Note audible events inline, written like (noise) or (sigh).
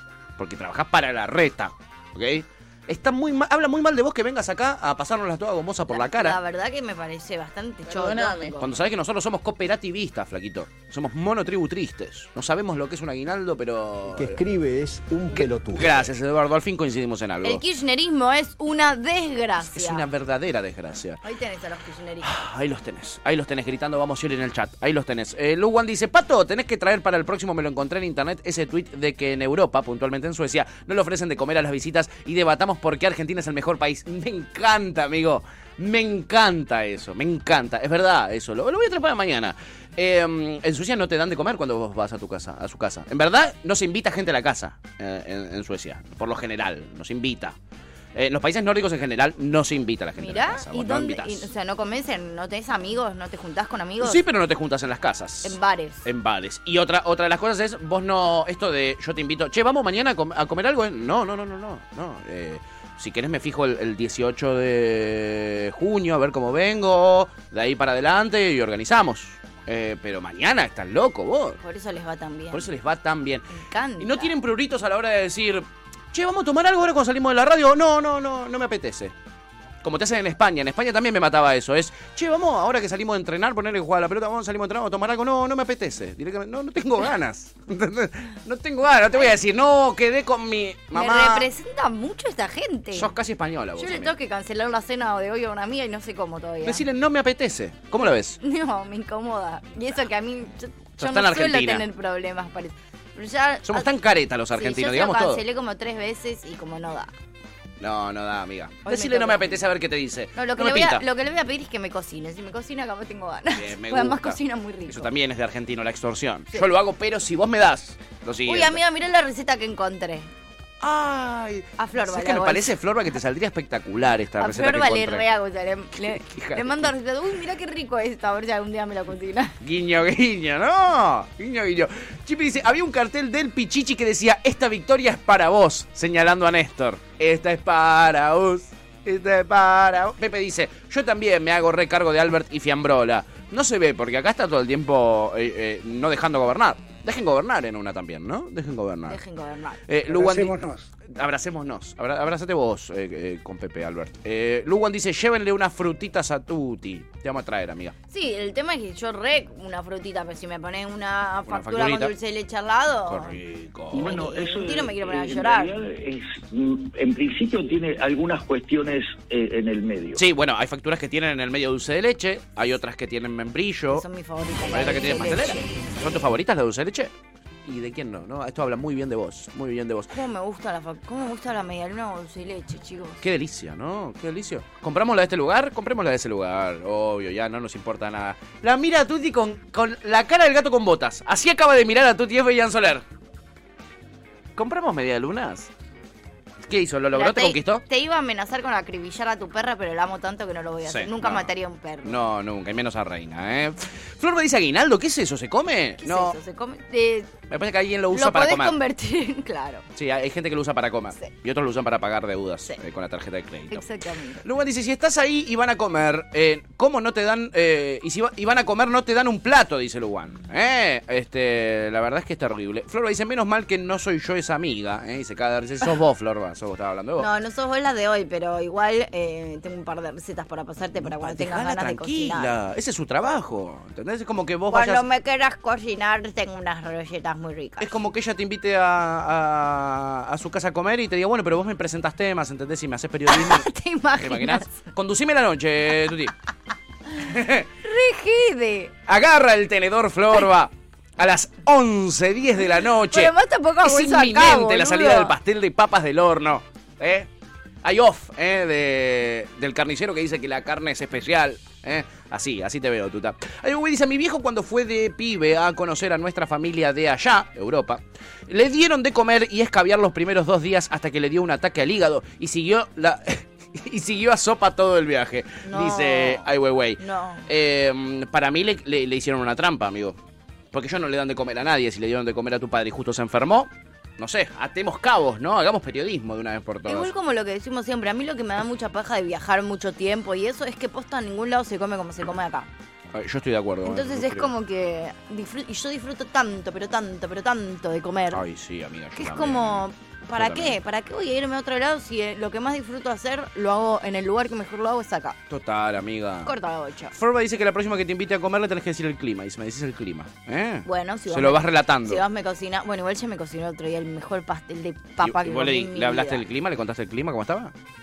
Porque trabajás para la reta, ¿ok? Está muy mal, habla muy mal de vos que vengas acá a pasarnos la toda gomosa por la La cara. verdad que me parece bastante Cuando choto. sabés que nosotros somos cooperativistas, flaquito. Somos monotributristas. No sabemos lo que es un aguinaldo, pero. que escribe es un pelotudo. Gracias, Eduardo. Al fin coincidimos en algo. El kirchnerismo es una desgracia. Es una verdadera desgracia. Ahí tenés a los kirchneristas. Ah, Ahí los tenés, ahí los tenés gritando, vamos a ir en el chat. Ahí los tenés. Eh, Luwan dice, Pato, tenés que traer para el próximo, me lo encontré en internet, ese tuit de que en Europa, puntualmente en Suecia, no le ofrecen de comer a las visitas y debatamos por qué Argentina es el mejor país. (laughs) Me encanta, amigo. Me encanta eso, me encanta. Es verdad eso, lo, lo voy a traer para mañana. Eh, en Suecia no te dan de comer cuando vos vas a tu casa, a su casa. En verdad, no se invita gente a la casa eh, en, en Suecia, por lo general, no se invita. Eh, en los países nórdicos en general no se invita a la gente a la Mirá, casa. ¿y vos no dónde? invitás. y, o sea, no comés, en- no tenés amigos, no te juntás con amigos. Sí, Eh. pero no te juntas en las casas. En bares. En bares. Y otra, otra de las cosas es, vos no, esto de yo te invito, che, vamos mañana a, com- a comer algo. eh". No, no, no, no, no. no. Eh, si querés me fijo el, el 18 de junio, a ver cómo vengo, de ahí para adelante y organizamos. Eh, pero mañana están locos vos. Por eso les va tan bien. Por eso les va tan bien. Me encanta. Y no tienen pruritos a la hora de decir, che, vamos a tomar algo ahora cuando salimos de la radio. No, no, no, no me apetece. Como te hacen en España, en España también me mataba eso. Es, che, vamos, ahora que salimos de entrenar, ponerle jugar a la pelota, vamos, salimos a entrenar, vamos a tomar algo. No, no me apetece. Directamente, no, no (laughs) tengo ganas. ¿Entendés? no tengo ganas, no te voy a decir, no, quedé con mi Me mamá. representa mucho esta gente. Sos casi española vos. Yo le amiga. tengo que cancelar la cena de hoy a una amiga y no sé cómo todavía. Decirle, no me apetece. ¿Cómo la ves? (laughs) No, me incomoda. Y eso que a mí. Yo, yo está en no suelo Argentina. tener problemas, parece. Pero ya. Somos ah, tan careta los sí, argentinos, yo se digamos lo todo. cancelé como tres veces y como no da. No, no da, amiga. me Decirle, no me toca. apetece a ver qué te dice. No, lo que, me le voy a, pinta. lo que le voy a pedir es que me cocine. Si me cocina, capaz tengo ganas. Bien, me Porque (laughs) además gusta. cocina muy rico. Eso también es de argentino, la extorsión. Sí. Yo lo hago, pero si vos me das lo siguiente. Uy, amiga, mirá la receta que encontré. Ay. A Flor ¿Sabés Balaguer. que me parece, Florba, que te saldría espectacular esta A receta Flor que encontré? Valerrea, o (laughs) sea, le, le- hija le de mando receta. Uy, mirá qué rico esto. A ver si algún día me la cocina. Guiño, guiño, no. Guiño, guiño. Chipi dice, había un cartel del Pichichi que decía, esta victoria es para vos, señalando a Néstor. Esta es para vos. Esta es para vos. Pepe dice, yo también me hago recargo de Albert y Fiambrola. No se ve, porque acá está todo el tiempo eh, eh, no dejando gobernar. Dejen gobernar en una también, ¿no? Dejen gobernar. Dejen gobernar. Eh, Luwan di- Abracémonos. Abracémonos. Abra- abrázate vos eh, eh, con Pepe, Albert. Eh, Luwan dice, llévenle unas frutitas a Tuti. Te vamos a traer, amiga. Sí, el tema es que yo re una frutita, pero si me pones una, factura facturita. con dulce de leche al lado. rico. Y Oh, Bueno, eh, eso un tiro me quiero poner a eh, en llorar. realidad es, mm, en principio tiene algunas cuestiones eh, en el medio. Sí, bueno, hay facturas que tienen en el medio dulce de leche, hay otras que tienen membrillo. Son mis favoritas. Hay otras que las tienen de leche. pastelera. ¿Son tus favoritas la dulce de leche? ¿Y de quién no? no? Esto habla muy bien de vos, muy bien de vos. ¿Cómo me gusta la, fa- cómo me gusta la medialuna con dulce de leche, chicos? Qué delicia, ¿no? Qué delicia. ¿Compramos la de este lugar? Compremos la de ese lugar. Obvio, ya no nos importa nada. La mira a Tuti con, con la cara del gato con botas. Así acaba de mirar a Tuti es Bellan Soler. ¿Compramos media lunas? ¿Qué hizo? ¿Lo logró? La ¿Te conquistó? Te iba a amenazar con acribillar a tu perra, pero la amo tanto que no lo voy a Sí, hacer. Nunca no. mataría a un perro. No, nunca, y menos a Reina, ¿eh? Flor me dice aguinaldo, ¿qué es eso? ¿Se come? ¿Qué no, es eso? ¿Se come? Eh, me parece que alguien lo usa lo para podés comer. convertir en. Claro, Sí, hay hay gente que lo usa para comer. Sí. Y otros lo usan para pagar deudas Sí. eh, con la tarjeta de crédito. exactamente. Luego dice, si estás ahí y van a comer, eh, ¿cómo no te dan? eh, y si va- y van a comer, no te dan un plato, dice Luwan. Eh, este, la verdad es que es terrible. Florba dice, menos mal que no soy yo esa amiga. Eh, y se caga de risa. Sos vos, Florba. Sos vos, estaba hablando de vos. No, no sos vos las de hoy, pero igual eh, tengo un par de recetas para pasarte para cuando tengas Dejala ganas de cocinar. tranquila. Ese es su trabajo. ¿Entendés? Es como que vos Cuando vayas... me quieras cocinar, tengo unas recetas muy ricas. Es como que ella te invite a, a- a su casa a comer y te diga, bueno, pero vos me presentás temas, ¿entendés? Y me haces periodismo. (laughs) (laughs) ¿Te ¿Te imaginas? imaginas? Conducime la noche, Tuti. Regide. Agarra el tenedor, Florba. A las 11.10 de la noche. Pero vos tampoco hago es eso acá, inminente la boludo. salida del pastel de papas del horno. ¿eh? Hay off ¿eh? de- del carnicero que dice que la carne es especial. ¿eh? Así, así te veo, tuta. Hay un güey dice, mi viejo cuando fue de pibe a conocer a nuestra familia de allá, Europa, le dieron de comer y escabiar los primeros dos días hasta que le dio un ataque al hígado y siguió la... (laughs) Y siguió a sopa todo el viaje. No. Dice Ai Weiwei. No. Eh, para mí le, le- le hicieron una trampa, amigo. Porque ellos no le dan de comer a nadie. Si le dieron de comer a tu padre y justo se enfermó, no sé, atemos cabos, ¿no? Hagamos periodismo de una vez por todas. Igual como lo que decimos siempre, a mí lo que me da mucha paja de viajar mucho tiempo y eso es que posta en ningún lado se come como se come acá. Ay, Yo estoy de acuerdo. Entonces eh, es creo. como que disfruto, y yo disfruto tanto, pero tanto, pero tanto de comer. Ay, sí, amiga. yo que es también. como, ¿Para qué? ¿Para qué voy a irme a otro lado si eh, lo que más disfruto hacer lo hago en el lugar que mejor lo hago es acá? Total, amiga. Corta la bocha. Forba dice que la próxima que te invite a comer le tenés que decir el clima. Y si me decís el clima, ¿eh? Bueno, si vos Se lo me- vas relatando. Si vos me cocinas. Bueno, igual ya me cocinó el otro día el mejor pastel de papa Y- que y vos le, comí di- en mi le hablaste vida. del clima? ¿Le contaste el clima? ¿Cómo estaba?